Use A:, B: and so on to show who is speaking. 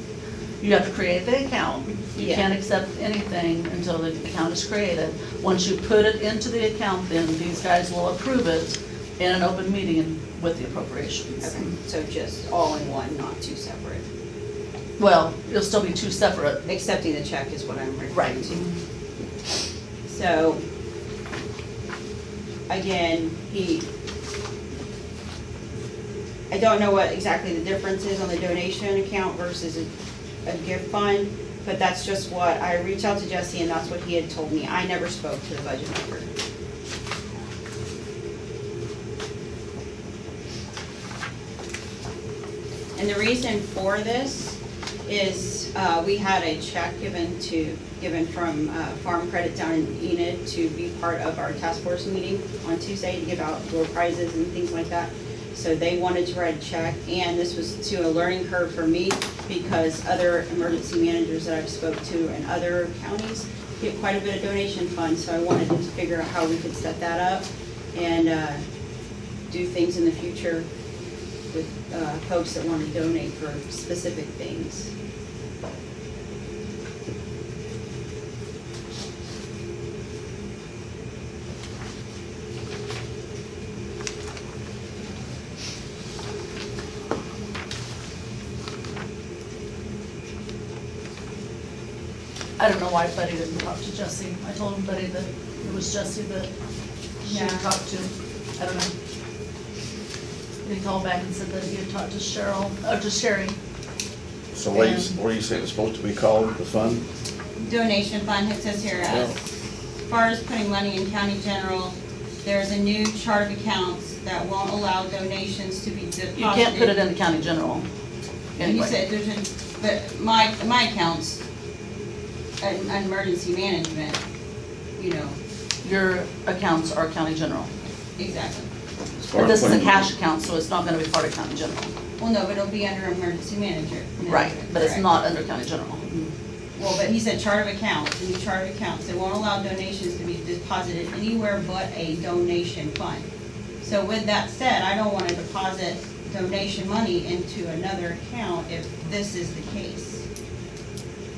A: You have to create the account. You
B: Yeah.
A: can't accept anything until the account is created. Once you put it into the account, then these guys will approve it in an open meeting with the appropriations.
B: Okay, so just all in one, not two separate.
A: Well, it'll still be two separate.
B: Accepting the check is what I'm referring
A: Right.
B: to. So, again, he, I don't know what exactly the difference is on the donation account versus a, a gift fund, but that's just what, I reached out to Jesse and that's what he had told me. I never spoke to the budget member. And the reason for this is uh, we had a check given to, given from uh, Farm Credit down in Enid to be part of our task force meeting on Tuesday to give out door prizes and things like that. So they wanted to write a check, and this was to a learning curve for me because other emergency managers that I've spoke to in other counties get quite a bit of donation funds, so I wanted to figure out how we could set that up and uh, do things in the future with uh, folks that want to donate for specific things.
A: I don't know why Buddy didn't talk to Jesse. I told him Buddy that it was Jesse that she
B: Yeah.
A: had talked to. I don't know. And he called back and said that he had talked to Cheryl, or to Sherry.
C: So what do you, what do you say it's supposed to be called, the fund?
B: Donation fund, it says here,
C: Yeah.
B: as far as putting money in county general, there's a new chart of accounts that won't allow donations to be deposited.
A: You can't put it in the county general.
B: And you
A: anyway.
B: said there's a, but my, my account's an an emergency management, you know,
A: Your accounts are county general.
B: exactly.
A: But this is a cash account, so it's not gonna be part of county general.
B: Well, no, but it'll be under emergency manager.
A: Right, but it's
B: Correct.
A: not under county general.
B: Well, but he said chart of accounts, a new chart of accounts, they won't allow donations to be deposited anywhere but a donation fund. So with that said, I don't wanna deposit donation money into another account if this is the case.